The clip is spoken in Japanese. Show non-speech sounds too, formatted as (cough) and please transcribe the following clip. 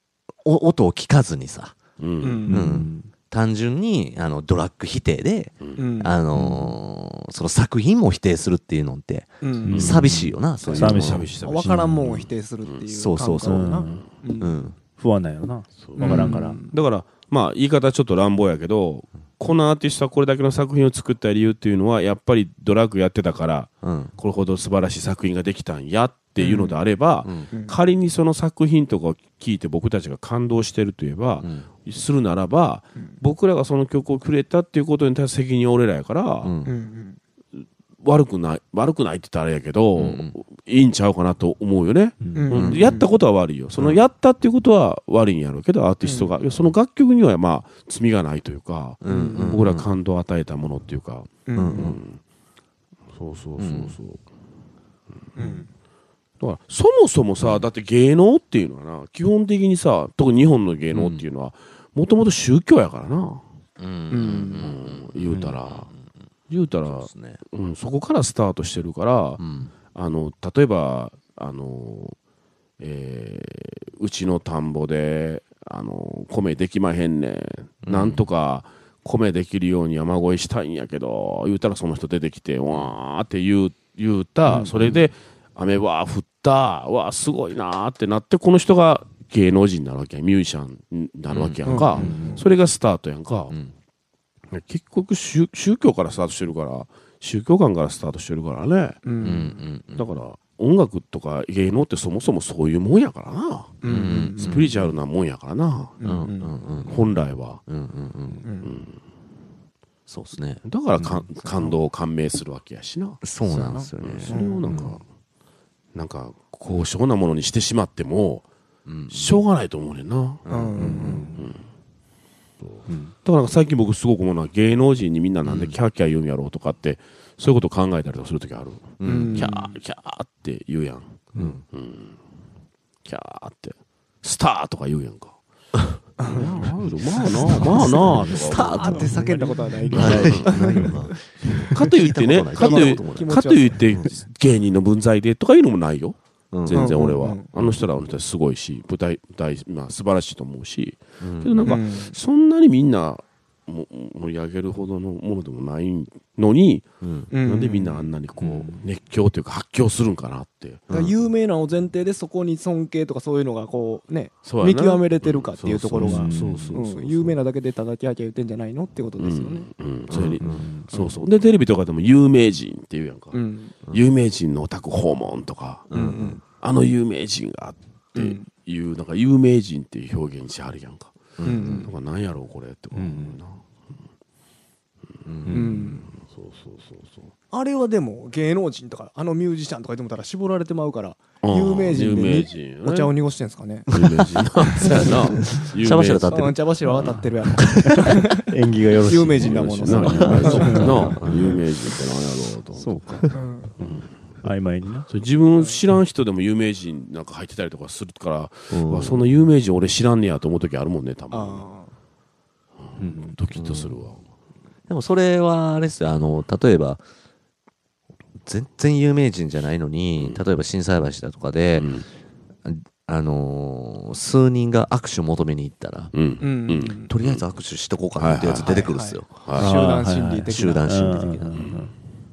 お音を聞かずにさうん。うん。うん。単純にあのドラッグ否定で、うん。あのーその作品も否定するっていうのってうん。寂しいよな、そういうの。寂しい寂しい寂しい。分からんもんを否定するっていうそうそうそう。うんうん。うん。不安なんやろな。そう。わからんから。だからまあ言い方ちょっと乱暴やけどこのアーティストはこれだけの作品を作った理由っていうのはやっぱりドラッグやってたからうん。これほど素晴らしい作品ができたんやっていうのであれば、うん。うん。仮にその作品とかを聞いて僕たちが感動してるといえばう、ん。するならば、うん。僕らがその曲をくれたっていうことに対して責任は俺らやから、うん。うん悪くない悪くないって言ったらあれやけど、うんいいんちゃうかなと思うよね、うん。うん。うんやったことは悪いよ。そのやったっていうことは悪いんやろうけどアーティストが、いやその楽曲にはまあ罪がないというか、うん。うん。僕ら感動を与えたものっていうか、うん。うん。うん。そうそうそうそう、うん。だからそもそもさだって芸能っていうのはな基本的にさ特に日本の芸能っていうのはもともと宗教やからな、うん。うん。言うたら、言うたらそうね。うん、そこからスタートしてるから、うん。あの例えばあの、えーうちの田んぼであの米できまへんねん、うん。なんとか米できるように山越えしたいんやけど言うたらその人出てきてわーって言う言うた、それで雨わー降ったわーすごいなーってなってこの人が芸能人になるわけやミュージシャンになるわけやんか、それがスタートやんか、うん結局宗宗教からスタートしてるから宗教観からスタートしてるからね。ううん。ん。うん。だから音楽とか芸能ってそもそもそういうもんやからな、うん。スピリチュアルなもんやからな、うん。うん。うん。本来は。うん。うん。うん。うん。そうですね。だからか、感動を感銘するわけやしな、そうなんですよね。それをなんか、なんか高尚なものにしてしまってもうん。しょうがないと思うねんな、うん。うんだから最近僕すごく思うのは芸能人にみんななんでキャーキャー言うんやろうとかってそういうこと考えたりとかするときある、ううん。んキャーキャーって言うやん。うん。キャーってスターとか言うやんか。まあな (laughs) まあなスタあって叫んだことはないけど。(laughs) かといってねかといって芸人の分際でとかいうのもないよ。うん全然俺は、あの人らはすごいし舞台舞台、まあ、素晴らしいと思うし。うん。けどなんか、うん。そんなにみんなも盛り上げるほどのものでもないのに、うん。うんなんでみんなあんなにこう、うん。熱狂というか発狂するんかなって。有名なのを前提でそこに尊敬とかそういうのがこうね見極めれてるかっていうところが有名なだけでただキャーキャー言ってんじゃないのってことですよね。うんうんそれにうん。そうそう。でテレビとかでも有名人っていうやんか、うん。有名人のお宅訪問とか、あの有名人がっていう、なんか有名人っていう表現にしはるやんか、うんうん。なん。かなんやろうこれって思うな、うん。そうそうそうそう。あれはでも芸能人とかあのミュージシャンとかでもたら絞られてまうから有名人で有名に人お茶を濁してんすかね。有名人。なそうやな。有名人。茶柱立ってる。うん茶柱は当たってるやろ。(laughs) 縁起がよろしい。有名人だもの有名人。(laughs) ってなんやろうとそうか。うん曖昧にな。それ自分知らん人でも有名人なんか入ってたりとかするから、うん。わそんな有名人俺知らんねやと思う時あるもんね多分。あうん。ドキッとするわ、でもそれはあれですよ。あの例えば全然有名人じゃないのに例えば心斎橋だとかで、あのー数人が握手求めに行ったら、ううん。うん。とりあえず握手しとこうかなってやつ出てくるんですよ、集団心理的な。集団心理的な。うんううん